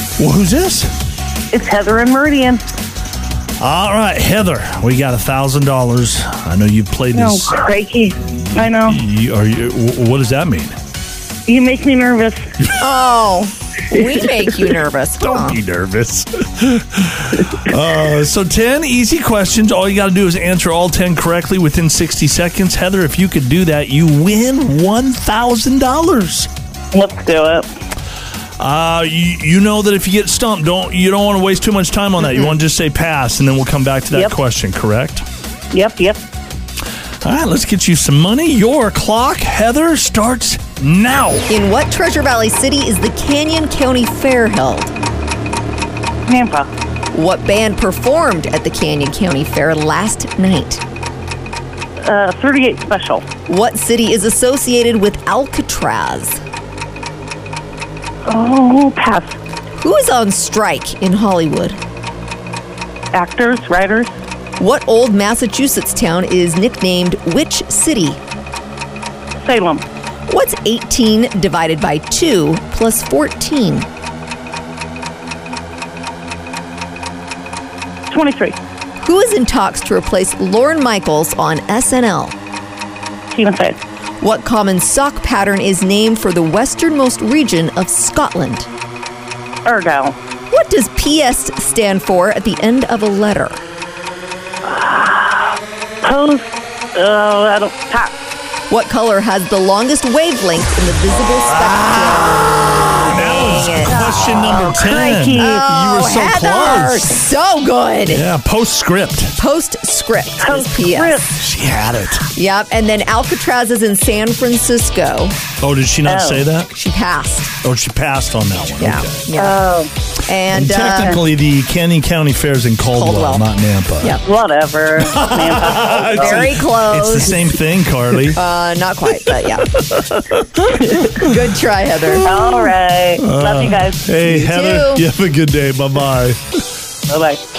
Well, who's this? It's Heather and Meridian. All right, Heather, we got a thousand dollars. I know you've played No, this. Oh, crikey. I know. You, are you, wh- what does that mean? You make me nervous. Oh, we make you nervous. huh? Don't be nervous. uh, so ten easy questions. All you got to do is answer all ten correctly within sixty seconds. Heather, if you could do that, you win one thousand dollars. Let's do it. Uh, you, you know that if you get stumped, don't you don't want to waste too much time on that. You want to just say pass, and then we'll come back to that Yep. question. Correct. Yep, yep. All right, let's get you some money. Your clock, Heather, starts now. In what Treasure Valley city is the Canyon County Fair held? Nampa. What band performed at the Canyon County Fair last night? Uh, 38 special. What city is associated with Alcatraz? Oh, pass. Who is on strike in Hollywood? Actors, writers, What old Massachusetts town is nicknamed which city? Salem. What's 18 divided by 2 plus 14? 23. Who is in talks to replace Lorne Michaels on SNL? Tina Fey. What common sock pattern is named for the westernmost region of Scotland? Argyle. What does PS stand for at the end of a letter? Pose. Uh, I don't. Pass. What color has the longest wavelength in the visible Ah, spectrum? That was Dang it. question number Oh, 10. crikey. you were so Heather, close. So good. Yeah, postscript. Postscript. is PS. Postscript. She had it. Yep. And then Alcatraz is in San Francisco. Oh, did she not Oh. say that? She passed. Or she passed on that one. Yeah. Okay. Uh, Yeah. Oh, And, uh, technically, the Canyon County Fair's in Caldwell, Caldwell. not Nampa. Yep. whatever. Nampa. It's very a- close. It's the same thing, Carly. Oh, uh, not quite, but yeah. good try, Heather. All right. Love you guys. hey, you Heather, too. you have a good day. Bye bye. Bye bye.